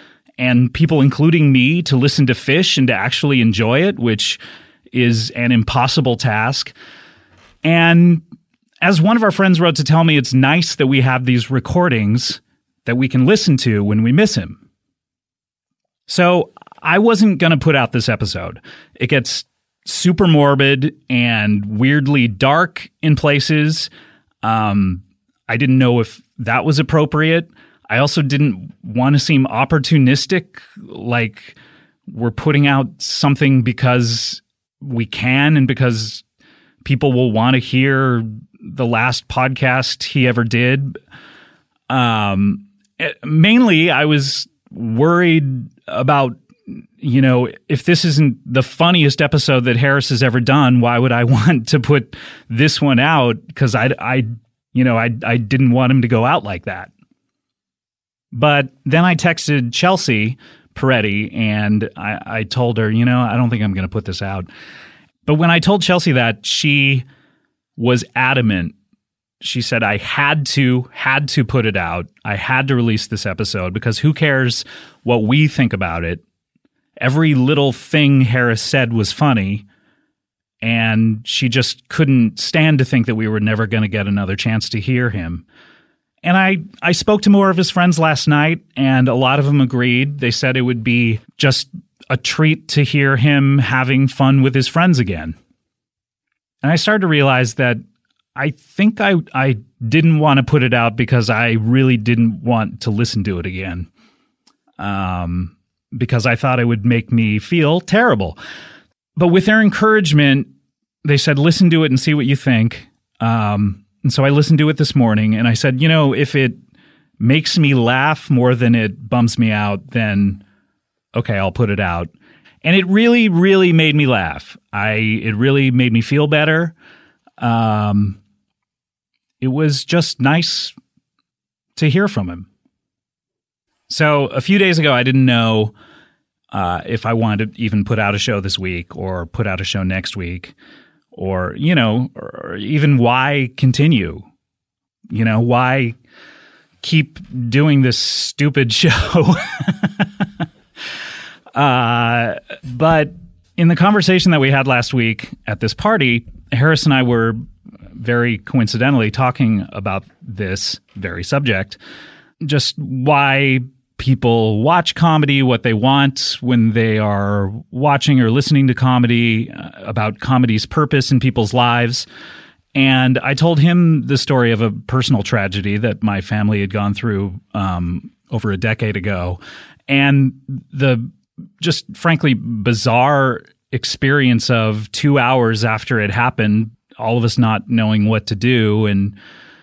and people, including me, to listen to Fish and to actually enjoy it, which is an impossible task. And as one of our friends wrote to tell me, it's nice that we have these recordings that we can listen to when we miss him. So I wasn't going to put out this episode. It gets super morbid and weirdly dark in places. Um, I didn't know if that was appropriate. I also didn't want to seem opportunistic, like we're putting out something because we can and because people will want to hear the last podcast he ever did. Um, eh, mainly, I was worried about, you know, if this isn't the funniest episode that Harris has ever done, why would I want to put this one out? Because I, I, you know, I, I didn't want him to go out like that. But then I texted Chelsea Peretti and I, I told her, you know, I don't think I'm going to put this out. But when I told Chelsea that, she was adamant. She said, I had to, had to put it out. I had to release this episode because who cares what we think about it? Every little thing Harris said was funny. And she just couldn't stand to think that we were never going to get another chance to hear him. And I, I spoke to more of his friends last night, and a lot of them agreed. They said it would be just a treat to hear him having fun with his friends again. And I started to realize that I think I, I didn't want to put it out because I really didn't want to listen to it again. Um, because I thought it would make me feel terrible. But with their encouragement, they said, listen to it and see what you think. Um, and so I listened to it this morning and I said, you know, if it makes me laugh more than it bums me out, then okay, I'll put it out. And it really, really made me laugh. I it really made me feel better. Um, it was just nice to hear from him. So a few days ago, I didn't know uh, if I wanted to even put out a show this week or put out a show next week, or you know, or even why continue? You know, why keep doing this stupid show? uh, but in the conversation that we had last week at this party, Harris and I were very coincidentally talking about this very subject just why people watch comedy, what they want when they are watching or listening to comedy, uh, about comedy's purpose in people's lives. And I told him the story of a personal tragedy that my family had gone through um, over a decade ago. And the just frankly bizarre experience of two hours after it happened, all of us not knowing what to do. And